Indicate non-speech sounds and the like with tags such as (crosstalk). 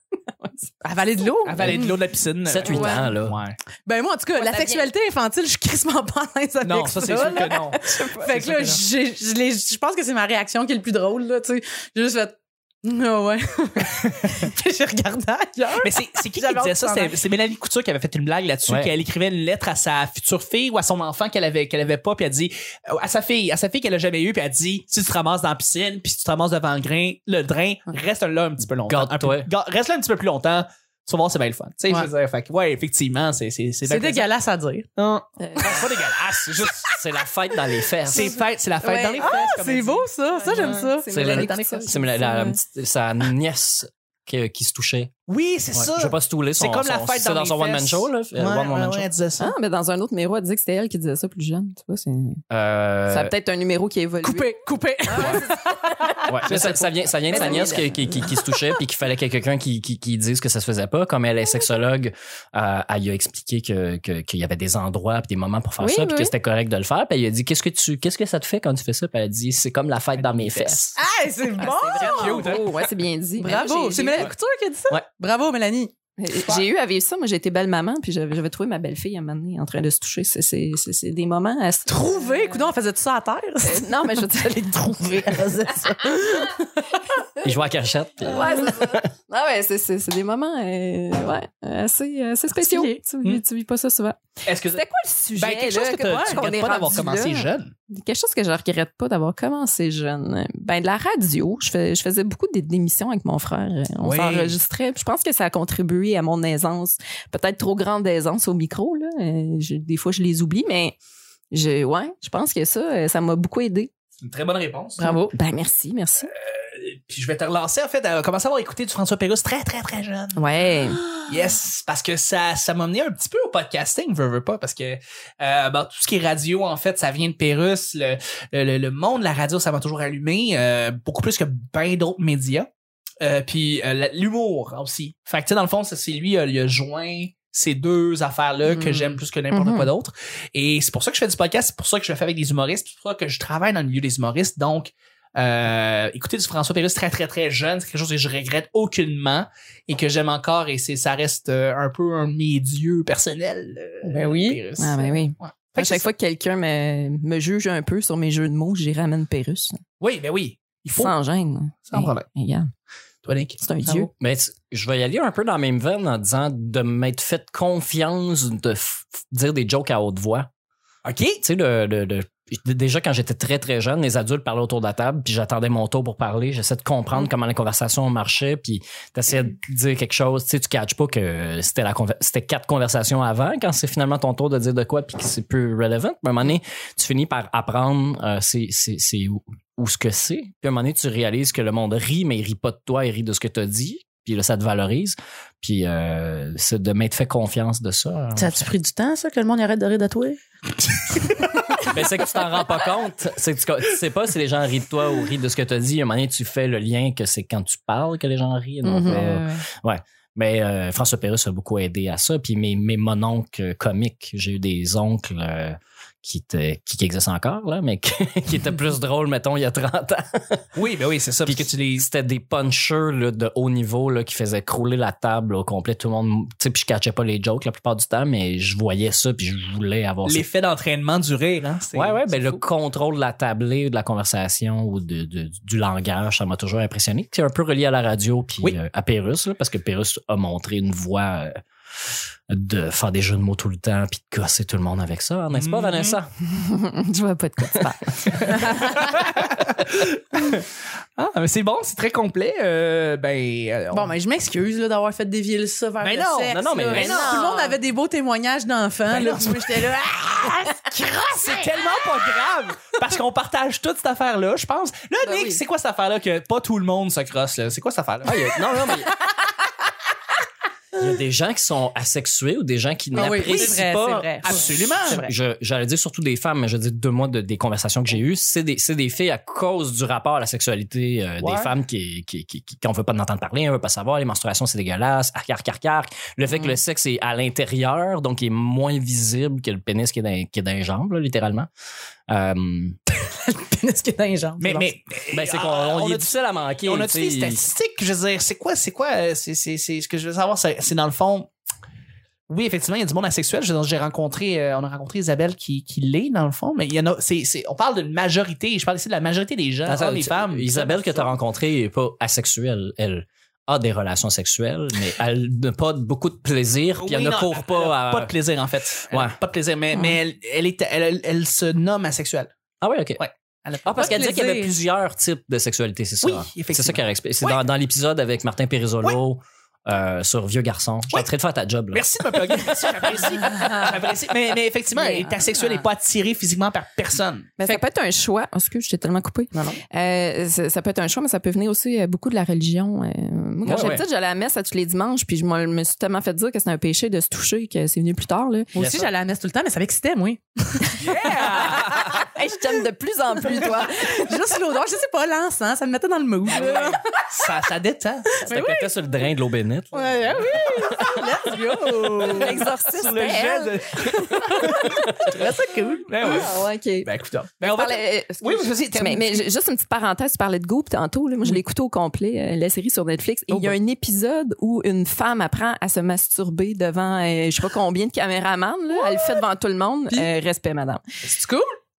Avaler de l'eau? Avaler de l'eau de la piscine. 7-8 Ouais. ans, là. Ouais. Ben, moi, en tout cas, la ça sexualité infantile, je suis crissement pas à l'aise avec Non, ça, c'est sûr là. que (laughs) non. Fait que c'est là, sûr j'ai- je l'ai- je pense que c'est ma réaction qui est le plus drôle, là, tu sais. J'ai juste fait, (laughs) ah ouais. Puis j'ai regardé ailleurs. Mais c'est c'est qui qui J'avais disait honte ça? quand C'était- même. C'est Mélanie Couture qui avait fait une blague là-dessus, Ouais. qu'elle écrivait une lettre à sa future fille ou à son enfant qu'elle avait, qu'elle avait pas, puis elle dit euh, à sa fille, à sa fille qu'elle a jamais eue, puis elle dit si tu te ramasses dans la piscine, puis si tu te ramasses devant le grain, le drain, reste là un petit peu longtemps. Un peu- Garde-toi. ga- Reste là un petit peu plus longtemps. Tu vas voir, c'est bien le fun. Tu sais, Ouais. je veux dire, fait que, ouais, effectivement, c'est c'est c'est C'est bien plaisant. dégueulasse à dire. Non, Euh, c'est pas dégueulasse. c'est juste- C'est la fête dans les fesses. C'est fête, c'est la fête Ouais. dans les fesses. comme C'est elle beau, ça. Ça, j'aime ça. C'est C'est Mélanie la- Couture. C'est la, la- la petite- sa nièce qui, qui se touchait. dit. Oui, c'est Ouais. ça. Je vais pas stouler son C'est comme la son- fête c'est dans dans les son one man fesses. show, là. Euh, Ouais, one ouais, man ouais, show. elle disait ça. Ah, mais dans un autre numéro, elle disait que c'était elle qui disait ça plus jeune. Tu vois, c'est. Euh, Ça a peut-être un numéro qui a évolué. Coupé, coupé. ouais. Mais ça, ça vient, ça vient de sa nièce qui, qui, qui- qui se touchait puis qu'il fallait que quelqu'un qui, qui, qui dise que ça se faisait pas. Comme elle est sexologue, euh, elle lui a expliqué que, que, qu'il y avait des endroits puis des moments pour faire Oui, ça oui, puis que oui. c'était correct de le faire. Puis elle lui a dit qu'est-ce que tu qu'est-ce que ça te fait quand tu fais ça? Puis elle a dit c'est comme la fête dans mes fesses. Ah, c'est bon. Ah, Cute, hein? oh, ouais, c'est bien dit. Bravo. C'est J'ai- j'ai- Mélanie Couture qui a dit ça? Ouais. Bravo, Mélanie. Euh, J'ai eu à vivre ça. Moi, j'ai été belle maman, puis j'avais j'avais trouvé ma belle-fille à un moment donné en train de se toucher. C'est- C'est c'est- c'est des moments à se Trouvé. Coudon, on faisait tout ça à terre. Euh, Non, mais je veux dire, les trouver. Elle faisait ça. (laughs) Il joue à cachette. puis- (laughs) Ouais, c'est ça. Ah ouais, c'est- c'est c'est des moments euh, ouais, assez, euh, assez spéciaux. Particulier. Tu, vis- tu vis pas ça souvent. Est-ce que C'était quoi le sujet? ben, quelque chose là, que t'as- ouais, tu qu'on regrettes est pas d'avoir rendu commencé là? jeune? Quelque chose que je regrette pas d'avoir commencé jeune. Ben, de la radio. Je, fais- je faisais beaucoup des d'émissions avec mon frère. On Oui. s'enregistrait. puis Je pense que ça a contribué à mon aisance. Peut-être trop grande aisance au micro. Là. Euh, je- des fois, je les oublie, mais je, ouais, je pense que ça, euh, ça m'a beaucoup aidé. C'est une très bonne réponse. Euh, Bravo. Ben, merci, merci. Puis je vais te relancer, en fait, à commencer à avoir écouté du François Pérusse très, très, très jeune. Ouais. Yes, parce que ça, ça m'a mené un petit peu au podcasting, veux, veux pas, parce que euh, ben, tout ce qui est radio, en fait, ça vient de Pérusse. Le, le, le monde de la radio, ça m'a toujours allumé, euh, beaucoup plus que bien d'autres médias. Euh, puis euh, la- l'humour aussi. Fait que, tu sais, dans le fond, ça, c'est lui, euh, il a joint ces deux affaires-là que Mhm. j'aime plus que n'importe Mhm. quoi d'autre. Et c'est pour ça que je fais du podcast, c'est pour ça que je le fais avec des humoristes, c'est pour ça que je travaille dans le milieu des humoristes. Donc, euh, écouter du François Pérusse très, très, très jeune, c'est quelque chose que je regrette aucunement et que j'aime encore et c'est ça reste euh, un peu un milieu personnel. euh, Ben oui. Pérus. Ah, ben oui. Ouais. Fait À que chaque c'est- fois que quelqu'un me, me juge un peu sur mes jeux de mots, j'y ramène Pérus. Oui, ben oui. Il faut. Sans gêne. Sans Hey, problème. Regarde, Toi, Nick. c'est un Bravo. dieu. Mais tu- je vais y aller un peu dans la même veine en disant de m'être fait confiance de f- dire des jokes à haute voix. OK. Tu sais, le, le- le- déjà quand j'étais très très jeune, les adultes parlaient autour de la table, puis j'attendais mon tour pour parler. J'essayais de Mm. comprendre comment la conversation marchait, puis t'essayais de dire quelque chose. Tu sais, tu catches pas que c'était la conver- c'était quatre conversations avant quand c'est finalement ton tour de dire de quoi, puis que c'est plus relevant. Puis à un moment donné, tu finis par apprendre euh, c'est, c'est, c'est où, où ce que c'est. Puis à un moment donné, tu réalises que le monde rit, mais il rit pas de toi, il rit de ce que t'as dit. Puis là, ça te valorise. Puis euh, c'est de m'être fait confiance de ça. hein. Ça a-tu pris du temps, ça, que le monde arrête de rire de toi? Mais c'est que tu t'en rends pas compte. C'est que tu, tu sais pas si les gens rient de toi ou rient de ce que tu as dit. À un moment donné, tu fais le lien que c'est quand tu parles que les gens rient. donc, Mhm. euh, mais euh, François Pérusse a beaucoup aidé à ça. Puis mes, mes mononcles comiques, j'ai eu des oncles euh, qui, étaient- qui, qui existent encore, là, mais (laughs) qui, qui étaient plus drôles, mettons, il y a 30 ans. Oui, ben oui, c'est ça. Parce que tu les. C'était des punchers là, de haut niveau là, qui faisaient crouler la table là, au complet. Tout le monde, tu sais, puis je catchais pas les jokes la plupart du temps, mais je voyais ça, puis je voulais avoir ça. L'effet d'entraînement du rire, hein? c'est- Ouais, ouais, ben c'est le fou. contrôle de la tablée, de la conversation ou de, de- du langage, ça m'a toujours impressionné. C'est un peu relié à la radio puis Oui. euh, à Pérus, là, parce que Pérus a montré une voie euh, de faire des jeux de mots tout le temps puis de casser tout le monde avec ça, hein, n'est-ce pas, Mhm. Vanessa? (laughs) Je vois pas de quoi (laughs) tu parles. Ah, mais c'est bon, c'est très complet. Euh, ben. euh, on- Bon, ben, je m'excuse là, d'avoir fait dévier le ça vers Ben le non, sexe, non, non, mais- là. Ben non. Tout le monde avait des beaux témoignages d'enfants. Ben là, non, puis moi, j'étais là. Ah! c'est tellement pas grave parce qu'on partage toute cette affaire-là, je pense. Là, Ben Nick, oui. c'est quoi cette affaire-là que pas tout le monde se crosse, là? C'est quoi cette affaire-là? Ah, il y a- non, non, mais. Il y a des gens qui sont asexués ou des gens qui Ah oui, n'apprécient oui, c'est vrai, pas c'est vrai. Absolument. C'est vrai. Je- J'allais dire surtout des femmes, mais je dis deux mois de, des conversations que j'ai eues, c'est des, c'est des filles à cause du rapport à la sexualité euh, Ouais. des femmes qui, qui, qui, qui- qu'on veut pas en entendre parler, on veut pas savoir, les menstruations c'est dégueulasse, arc, arc, arc, arc. Le fait que Mm. le sexe est à l'intérieur, donc il est moins visible que le pénis qui est dans, qui est dans les jambes, là, littéralement. Euh, Pénis qui est dans les jambes. Mais, c'est bon. mais, ben, c'est qu'on Ah, on, on y est a- difficile à manquer. on a tu des sais. statistiques, je veux dire, c'est quoi, c'est quoi, euh, c'est, c'est, c'est- ce que je veux savoir, c'est, c'est dans le fond, oui, effectivement, il y a du monde asexuel, je veux dire, j'ai rencontré, euh, on a rencontré Isabelle qui, qui l'est, dans le fond, mais il y en a, c'est, c'est- on parle d'une majorité, je parle ici de la majorité des gens, Attends, hommes et tu- femmes. Isabelle que tu as rencontrée est pas asexuelle, elle a des relations sexuelles, (laughs) mais elle n'a pas beaucoup de plaisir, puis elle Oui, ne non, court pas à... Pas de plaisir, en fait. Elle a Ouais. Pas de plaisir, mais, mais elle, elle est, elle, elle- elle se nomme asexuelle. Ah oui, OK. Ouais. Elle a pas- Ah, parce Pas de qu'elle dit qu'il y avait plaisir. plusieurs types de sexualité, c'est ça? Oui, hein? effectivement. C'est ça qu'elle explique. C'est Ouais. dans, dans l'épisode avec Martin Périsolo euh, sur Vieux Garçon. Je suis Ouais. en train de faire ta job, là. Merci de me plugger. Merci, j'apprécie. J'apprécie. Mais, mais effectivement, Mais, elle est asexuelle et pas attirée physiquement par personne. Mais Ben, ça peut être un choix. Parce que je t'ai tellement coupé. Non, non. Euh, ça, ça peut être un choix, mais ça peut venir aussi euh, beaucoup de la religion. Euh, moi, quand Ouais, j'étais ouais. petite, j'allais à la messe à tous les dimanches, puis je me me suis tellement fait dire que c'était un péché de se toucher que c'est venu plus tard. Là. Moi aussi, Bien sûr. j'allais à la messe tout le temps, mais ça m'excitait, (laughs) moi. Hey, je t'aime de plus en plus, (laughs) toi. Juste l'odeur, je sais pas, l'encens, ça me mettait dans le mood. là. Ça, ça détend. Ça pétait sur le drain de l'eau bénite. là. Ouais, oui, let's go! L'exorciste. Sur le c'était jet elle. de. Je trouvais ça cool. Ben oui. Ah, ouais, ok. Ben hein. écoute, ben on Tu va parlais- euh, Oui, excuse- vas-y, termine. mais, mais ju- juste une petite parenthèse, tu parlais de Goop tantôt. Là, moi, je l'ai écouté au complet, euh, la série sur Netflix. Et il y a un épisode où une femme apprend à se masturber devant euh, je sais pas combien de caméramans. Là. Elle le fait devant tout le monde. Euh, respect, madame. C'est cool?